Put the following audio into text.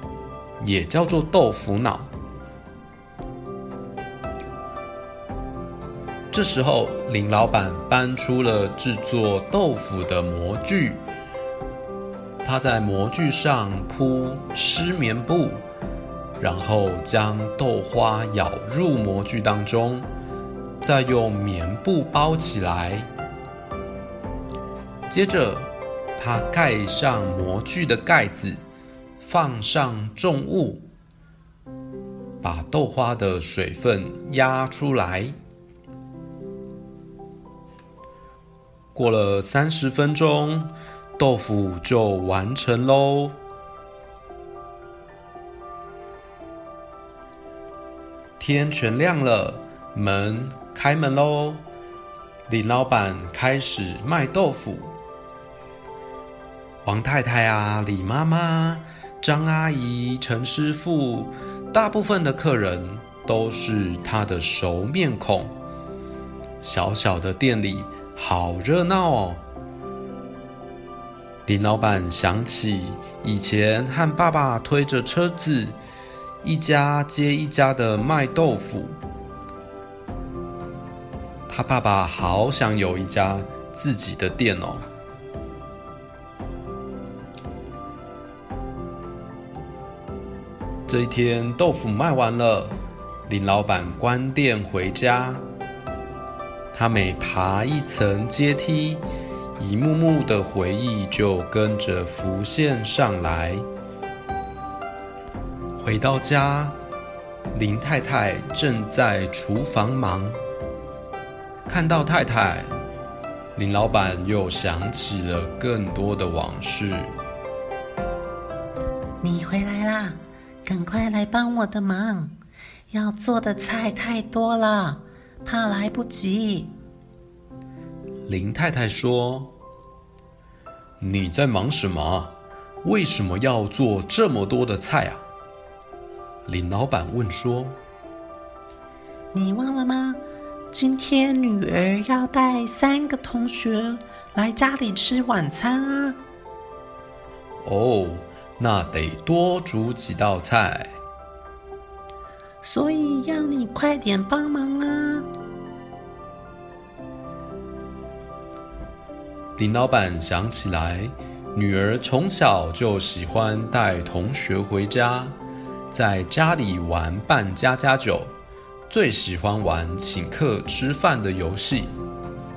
也叫做豆腐脑。这时候，林老板搬出了制作豆腐的模具。他在模具上铺湿棉布，然后将豆花舀入模具当中，再用棉布包起来。接着，他盖上模具的盖子，放上重物，把豆花的水分压出来。过了三十分钟，豆腐就完成喽。天全亮了，门开门喽。李老板开始卖豆腐。王太太啊，李妈妈、张阿姨、陈师傅，大部分的客人都是他的熟面孔。小小的店里。好热闹哦！林老板想起以前和爸爸推着车子，一家接一家的卖豆腐。他爸爸好想有一家自己的店哦。这一天，豆腐卖完了，林老板关店回家。他每爬一层阶梯，一幕幕的回忆就跟着浮现上来。回到家，林太太正在厨房忙。看到太太，林老板又想起了更多的往事。你回来啦，赶快来帮我的忙，要做的菜太多了，怕来不及。”林太太说：“你在忙什么？为什么要做这么多的菜啊？”林老板问说：“你忘了吗？今天女儿要带三个同学来家里吃晚餐啊。”哦，那得多煮几道菜，所以要你快点帮忙啊！林老板想起来，女儿从小就喜欢带同学回家，在家里玩扮家家酒，最喜欢玩请客吃饭的游戏。